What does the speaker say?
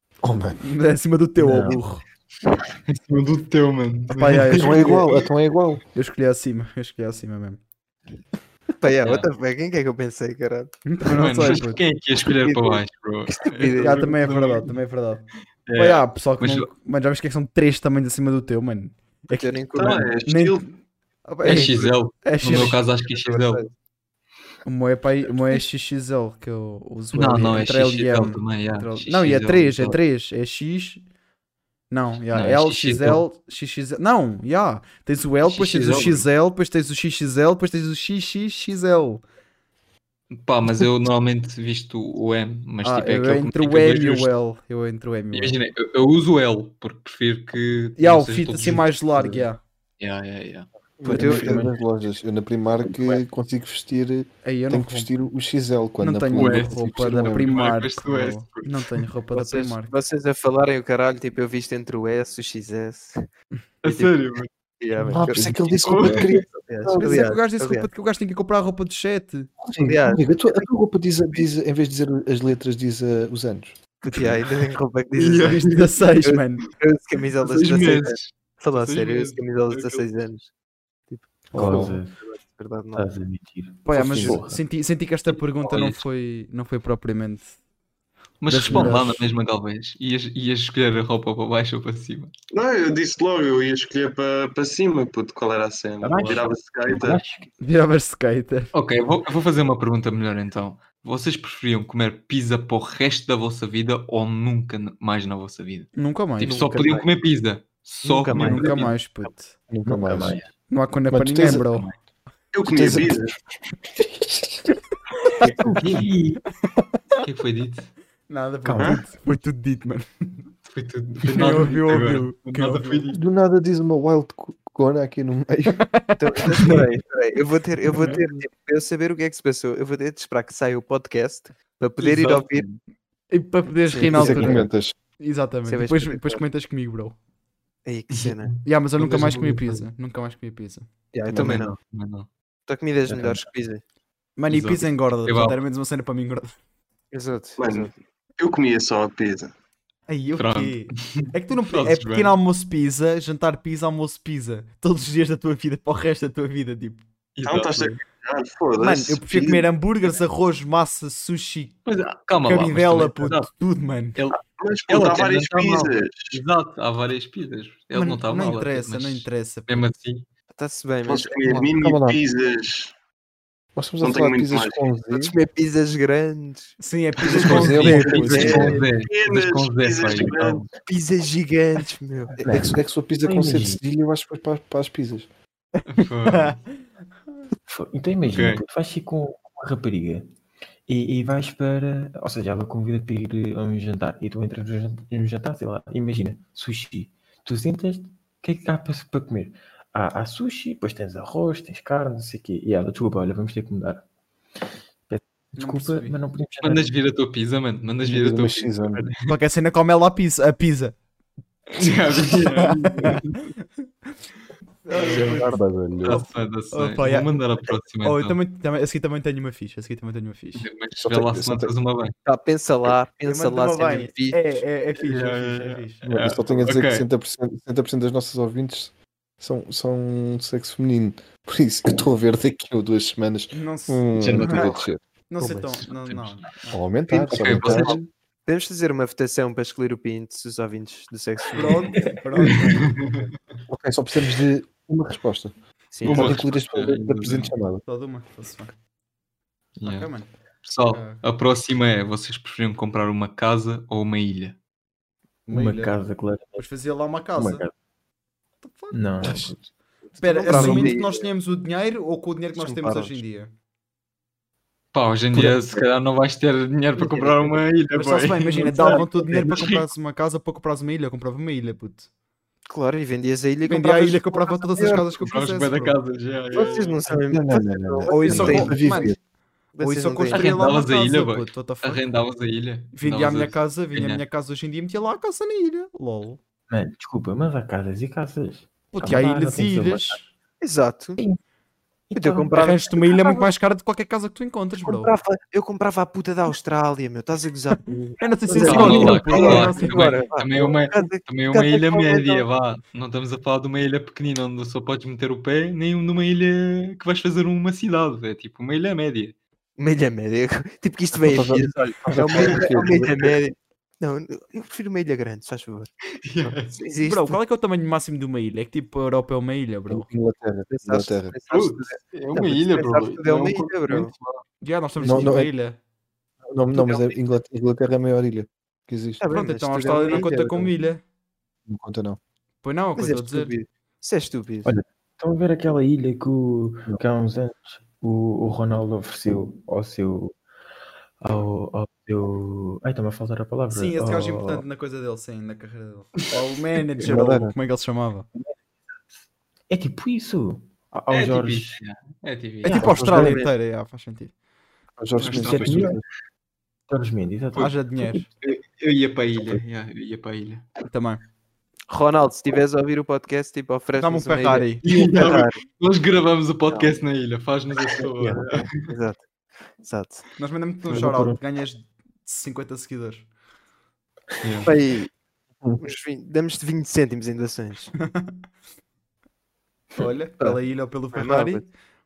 Oh, mano. Acima do teu, ó Não. burro. Acima do teu, mano. Epá, yeah, eu, Então é escolhi, igual, então é igual. eu escolhi acima, eu escolhi acima mesmo. Pá, yeah, Yeah. what the fuck, em que é que eu pensei, caralho? Também não sei, puto. quem é que ia escolher para baixo, bro? Yeah, também é verdade, também é verdade. É. Pá, yeah, pessoal que Mas- não- Mano, já viste que é que são três tamanhos acima do teu, mano. É que- Eu nem curto. Tá, é Nem- estilo. Ah, pá, É é- XL. é No meu X- caso, acho que é XL. O meu é, pá- o meu é XXL que eu uso. Não, ali, não, é entre L e M. XL também. yeah. Entre L- XXL, Não, e é 3, é então. 3, é X. Não, yeah, Não, é L, XXL. XL, XXL. Não, yeah. tens o L, depois tens o XL, depois tens o XXL, depois tens o XXXL. Pá, mas eu normalmente visto o M, mas Ah, tipo é eu aquele que entre o fica dois M e o justos. L. Eu entre o M e o L. Imagina, eu, eu uso o L, porque prefiro que. E há o seja fit todo assim junto. mais largo, yeah. Yeah, yeah, yeah. Eu, um eu- eu, nas lojas, eu na Primark consigo vestir, Aí tenho eu não que compro. vestir o XL quando Não na tenho Primark Ué, consigo roupa vestir da o M. Primark. Marcas do S, bro. puto. Não tenho roupa da Vocês, Primark. vocês a falarem o caralho, tipo, eu visto entre o S e o XS. A É sério, Yeah, Ah, mas- por isso é que ele disse que eu queria. Aliás, Mas Mas é aliás, que o gajo disse aliás. roupa- que o gajo tem que comprar a roupa do chat. Aliás. Amigo, a tua, a tua roupa diz, diz, em vez de dizer as letras, diz ah, os anos. Yeah, ainda tem roupa que diz Yeah. assim, Viste 16, mano. eu uso camisola dos Seis 16 anos. meses. Falar a Seis sério, eu uso meses. camisola dos É aquele- 16 anos. Oh, Estás a- Verdade, não. estás a mentir. Pá, é, mas Porra. senti, senti que esta pergunta não Olha. foi, não foi propriamente. Mas Das responde lá na melhores. mesma, talvez. Ias, ias escolher a roupa para baixo ou para cima. Não, eu disse logo, eu ia escolher para para cima, puto, qual era a cena. Tá Abaixo. Virava-se tá. gaita. Virava skater. Ok, vou, vou fazer uma pergunta melhor então. Vocês preferiam comer pizza para o resto da vossa vida ou nunca n- mais na vossa vida? Nunca mais. tipo, só nunca podiam mais. comer pizza. Só Nunca comer mais. Nunca pizza. mais, puto. nunca, mais. Não há quando é Mas para tu ninguém, tens a- bro. Eu comia Tens a- pizza. O quê? O que é que foi dito? Nada, foi Calma. tudo- foi tudo dito, mano. Foi tudo. Quem Foi nada ouviu, dito agora. ouviu. Quem Nada foi ouviu. dito. Do nada diz uma wild co- cona aqui no meio. Então, então, espera aí, espera aí. Eu vou ter, eu vou ter, tipo, para eu saber o que é que se passou, eu vou ter de esperar que saia o podcast para poder ir Exato. ouvir. E para poderes rir na Isso é que altura. comentas. Exatamente. Você vai Depois, escrever, depois claro. comentas comigo, bro. Aí, que cena. Yeah, mas eu Não nunca mais vejo comi o vídeo. pizza. Nunca mais comi pizza. Yeah, eu também não. Também não. Estou a comer das Também melhores que pizza. Mano, e Exato. pizza engorda. Eu- Portanto, era menos uma cena para mim engorda. Exato. Mano, exato. Eu comia só a pizza. Aí, o Pronto. quê? É que tu não Pronto, É Joana. pequeno almoço pizza, jantar pizza, almoço pizza. Todos os dias da tua vida, para o resto da tua vida, tipo. Não estás um a cagar, foda-se. Mano, eu prefiro comer hambúrgueres, arroz, massa, sushi, Mas, ah, calma lá. mas cabidela, também- puto, tudo, mano. Mas, Ela puto, há até várias não tá mal. pizzas. Exato, há várias pizzas. Ele Mano, não está Não mal. até, interessa, mas não interessa. Mesmo assim, Está-se bem, mas é Posso comer calma lá. mini pizzas. Nós estamos Não a falar tenho de muito pizzas mais. com Vamos Z. comer pizzas grandes, Sim, é Pizzas pizzas com com Z, zero. Pizzas com Zé. Pizzas com Zé, Pizzas pá, então. pizzas gigantes, meu. É, é, que, é que se for pizza com C de Sim. cedilha, eu acho que para, para as pizzas. Foda. Fo- Então imagina, Ok. puto, vais ir com uma rapariga e, e vais para. Ou seja, ela convida para ir a um jantar e tu entras no jan- no jantar, sei lá, imagina, sushi. Tu sentas, o que é que há para, para comer? Há, há sushi, depois tens arroz, tens carne, não sei o quê. E ela, desculpa, olha, vamos ter que mudar. Peço Desculpa, percebi. mas não podemos jantar. Mandas vir a tua pizza, mano. Mandas vir a tua Mas pizza. X, olha. é. Qualquer cena come ela a pizza. A pizza. Dá-se, dá-se. Opa, Vou yeah. mandar a próxima. Oh, eu então. também, também, a seguir também tenho uma ficha. A seguir também tenho uma ficha. Mas Só vê tem- lá se só tem- mandas uma bem. Tá, pensa lá, pensa Eu mando lá, uma cena bem. fixe. É, é, é fixe, Yeah, é fixe, é yeah, fixe. Eu só tenho a dizer Ok. que 60%, 60 das nossas ouvintes são, são de sexo feminino. Por isso, eu estou a ver daqui a duas semanas Não se- Hum. um Já Hum. não número tem. a descer. não sei tão. Mas Não, assim? temos- não. Ou aumentar, Ok, só aumentar. vocês- Podemos fazer uma votação para escolher o pinto dos ouvintes do sexo feminino. Pronto, pronto. Ok, só precisamos de uma resposta. Sim, então, Uma. Pode incluir as pessoas da- da resposta. presente chamada. Toda uma. tá-se bem. Yeah. Ok, mano. Pessoal, Ah. a próxima é: vocês preferiam comprar uma casa ou uma ilha? Uma casa, claro. Depois fazia lá uma casa. Uma casa. What the fuck? Não. Espera, Comprava assumindo uma que ilha. nós tínhamos o dinheiro ou com o dinheiro que nós Sim, temos claro. hoje em dia? Pá, hoje em dia, se calhar, não vais ter dinheiro para comprar uma ilha. Mas está-se boy. bem, imagina, Não davam-te o dinheiro para Mas rico. comprares uma casa para comprares uma ilha. Eu comprava uma ilha, puto. claro, e vendias a ilha e Vendia a compravas- ilha, comprava todas as casas que eu Compravas bué quisesse. da bro. casa, já, já. Vocês não sabem. Não, não, não, não. Ou isso só Não tem com- para viver. mano, Ou isso Vocês só não têm. construía lá uma Arrendavas a casa, ilha, puto. boy. What the fuck? Arrendavas a ilha. Vinha à Arrendavas minha casa, vinha à ganhar. minha casa hoje em dia e metia lá a casa na ilha. LOL. Mano, desculpa, mas há casas e casas. Puto, e Calma há lá, ilhas não e tem que ser ilhas. Exato. E Então, um Puta, eu tal. comprava, Arranjas-te uma ilha muito mais cara de qualquer casa que tu encontras, bro. comprava- eu comprava a puta da Austrália, meu. Estás a gozar comigo. Eu não sei se Calma isso é lá, igual, puto. calma lá, Não sei- calma lá. Agora, vá. Também é uma- Cada- Também é Cada uma ilha qual é média, tão- vá. Não estamos a falar de uma ilha pequenina onde só podes meter o pé, nem numa ilha que vais fazer uma cidade. É tipo uma ilha média. Uma ilha média. Tipo que isto vem a Então, Estás a- vida. estás É a uma falar ilha, do quê? é uma ilha média. Não, eu prefiro uma ilha grande, se faz favor. Se existe, Bro, qual é que é o tamanho máximo de uma ilha? É que tipo, a Europa é uma ilha, bro. Inglaterra, pensaste- Inglaterra. pensaste- É Não, uma mas ilha, se bro. um pensares tudo é Não, uma ilha, bro. muito mal. Já, nós estamos Não, tipo não uma é- ilha. Não, não, mas a Inglaterra, Inglaterra é a maior ilha que existe. Tá bem, Pronto, mas então a tudo é Austrália uma não conta ilha, como bro. ilha. Não conta, não. Pois não, é o que eu Mas é estou a dizer. estúpido. Isso é estúpido. Olha, Estão a ver aquela ilha que, o- que há uns anos o, o Ronaldo ofereceu ao seu. ao, ao seu. Ai, está-me a faltar a palavra. Sim, esse gajo é Oh. Ao- importante na coisa dele, sim, na carreira dele. Ou o manager, Madeira. ou como é que ele se chamava? É tipo isso. A- Ao É tipo Jorge. isto, já. É tipo É isto. tipo a Austrália inteira, já, faz sentido. O Jorge Mas Mendes. é talvez- Jorge Mendes, exatamente. Haja dinheiro Eu ia para a ilha. já, Eu ia para a ilha. também. Ronaldo, se estiveres a ouvir o podcast, tipo, Dá-me um oferece-nos uma ilha. Ferrari. Nós gravamos o podcast na ilha. Faz-nos a favor. Exato. Exato. Nós mandamos-te um Eu vou pôr shoutout, ganhas 50 seguidores. Já. Pai, uns 20 damos-te 20 cêntimos em doações. Olha, Tá. pela ilha ou pelo Vai lá, Ferrari. Beto.